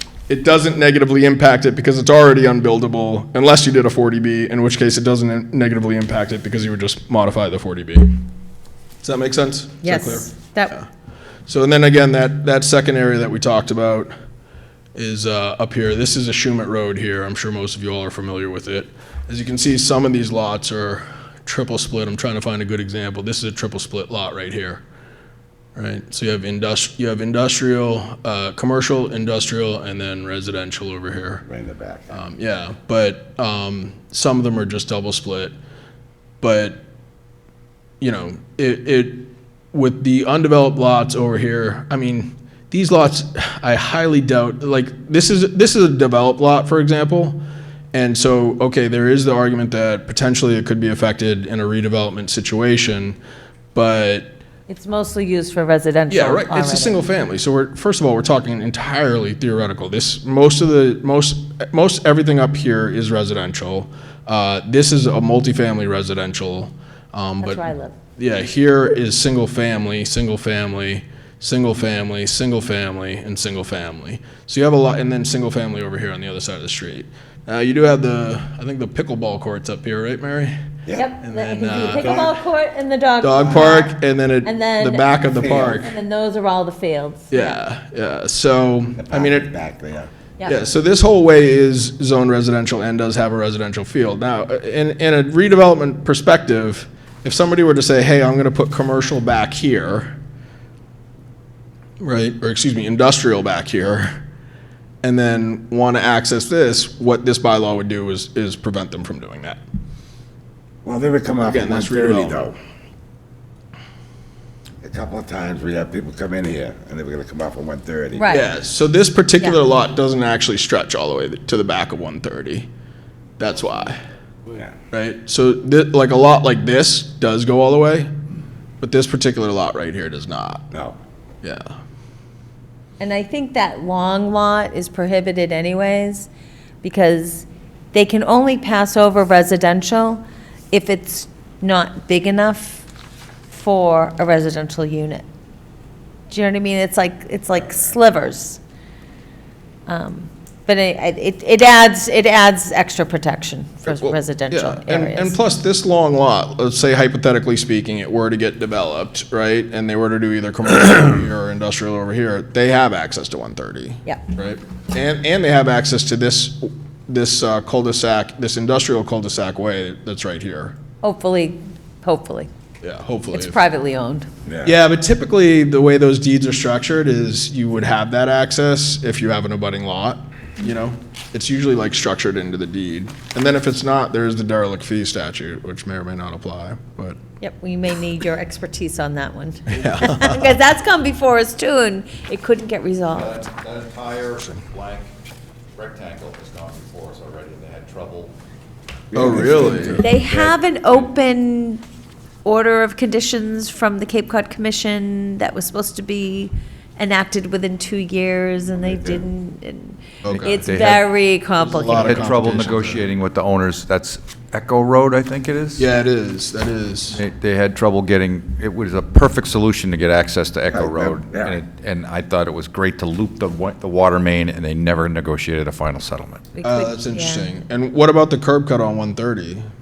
it doesn't negatively impact it because it's already unbuildable unless you did a 40B, in which case it doesn't negatively impact it because you would just modify the 40B. Does that make sense? Is that clear? Yes, that, So, and then again, that, that second area that we talked about is uh, up here. This is a Schumet Road here. I'm sure most of you all are familiar with it. As you can see, some of these lots are triple split. I'm trying to find a good example. This is a triple split lot right here. Right, so you have industri, you have industrial, uh, commercial, industrial, and then residential over here. Right in the back. Um, yeah, but um, some of them are just double split. But you know, it, it with the undeveloped lots over here. I mean, these lots, I highly doubt. Like this is this is a developed lot, for example. And so, okay, there is the argument that potentially it could be affected in a redevelopment situation, but it's mostly used for residential yeah, right. It's a already. single family. So we're first of all, we're talking entirely theoretical. This most of the most most everything up here is residential. Uh, this is a multifamily residential. Um, That's but where I live. yeah, here is single family, single family, single family, single family, and single family. So you have a lot, and then single family over here on the other side of the street. Uh, you do have the I think the pickleball courts up here, right, Mary? Yep, And the- it then, can be uh, pickleball court and the dog. Dog park, and then, it, And then- the back of the Field. park. And then those are all the fields. Yeah, yeah. So I mean, it, Back there. Yep. Yeah, so this whole way is zoned residential and does have a residential field. Now, in, in a redevelopment perspective, if somebody were to say, hey, I'm gonna put commercial back here, right, or excuse me, industrial back here, and then wanna access this, what this bylaw would do is, is prevent them from doing that. Well, they would come off at Again, one that's thirty redevelopment. though. A couple of times we had people come in here and they were gonna come off at one thirty. Right. Yeah, so this particular Yeah. lot doesn't actually stretch all the way to the back of one thirty. That's why. right? So, thi- like a lot like this does go all the way, but this particular lot right here does not. No, Yeah. And I think that long lot is prohibited anyways, because they can only pass over residential if it's not big enough for a residential unit. Do you know what I mean? It's like, it's like slivers. Um, But it, it- it adds, it adds extra protection for Well, residential yeah, and- And areas. plus, this long lot, let's say hypothetically speaking, it were to get developed, right? And they were to do either commercial over here or industrial over here, they have access to 130. Yep. Right? And, and they have access to this, this uh, cul-de-sac, this industrial cul-de-sac way that's right here. Hopefully, hopefully. Yeah, hopefully. It's if- privately owned. yeah. Yeah, but typically, the way those deeds are structured is you would have that access if you have an abutting lot, you know? It's usually like structured into the deed. And then if it's not, there's the derelict fee statute, which may or may not apply, but. Yep, we may need your expertise on that one. Because that's come before us too, and it couldn't get resolved. That that entire blank rectangle has gone before us already, and they had trouble. Oh, really? They have an open order of conditions from the Cape Cod Commission that was supposed to be enacted within two years, and they didn't. and Okay. It's They had- very lot complicated. of Had trouble complications there. negotiating with the owners, that's Echo Road, I think it is? Yeah, it is, that is. They- They had trouble getting, it was a perfect solution to get access to Echo Right, yeah, Road. yeah. And it- and I thought it was great to loop the wa- the water main, and they never negotiated a final settlement. We Uh, could- that's yeah. interesting. And what about the curb cut on 130?